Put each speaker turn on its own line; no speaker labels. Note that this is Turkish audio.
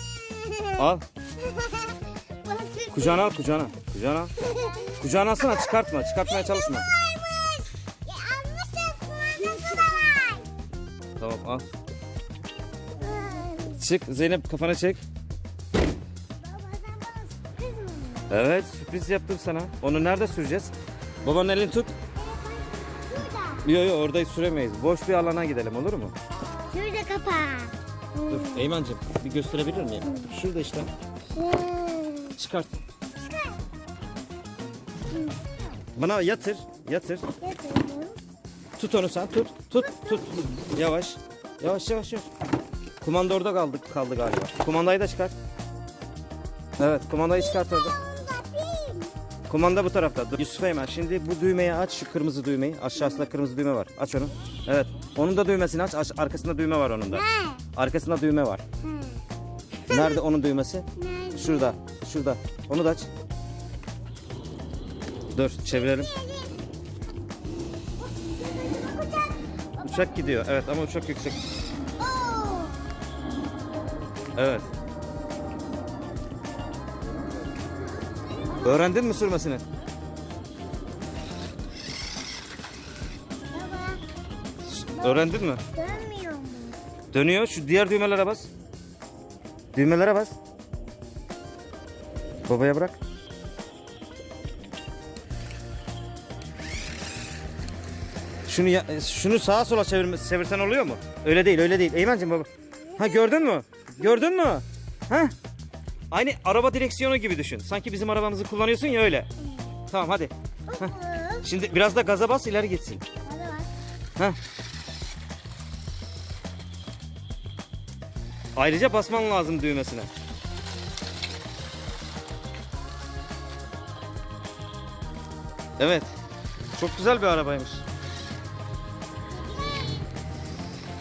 Al. Kucağına al kucağına. Kucağına al. Kucağına alsana çıkartma. Çıkartmaya çalışma. Tamam al. Çık Zeynep kafanı çek. Evet sürpriz yaptım sana. Onu nerede süreceğiz? Babanın elini tut. Yok yok orada süremeyiz. Boş bir alana gidelim olur mu?
Şurada kapağı.
Dur Eymen'cim bir gösterebilir miyim? Şurada işte. Çıkart. Bana yatır. Yatır. Tut onu sen tut. Tut tut. Yavaş. Yavaş yavaş yavaş. Kumanda orada kaldı, kaldı galiba. Kumandayı da çıkart. Evet kumandayı çıkart orada. Kumanda bu tarafta. Yusuf Eymen şimdi bu düğmeyi aç şu kırmızı düğmeyi. Aşağısında kırmızı düğme var. Aç onu. Evet. Onun da düğmesini aç. aç. Arkasında düğme var onun da. Arkasında düğme var. Nerede onun düğmesi? Şurada. Şurada. Onu da aç. Dur çevirelim. Uçak gidiyor. Evet ama uçak yüksek. Evet. Öğrendin mi sürmesini? Öğrendin mi? Dönüyor. Şu diğer düğmelere bas. Düğmelere bas. Babaya bırak. Şunu ya- şunu sağa sola çevirme, çevirsen oluyor mu? Öyle değil, öyle değil. Eymen'cim baba. Ha gördün mü? Gördün mü? Ha? Aynı araba direksiyonu gibi düşün. Sanki bizim arabamızı kullanıyorsun ya öyle. Tamam hadi. Heh. Şimdi biraz da gaza bas ileri gitsin.
Hadi bak.
Heh. Ayrıca basman lazım düğmesine. Evet. Çok güzel bir arabaymış.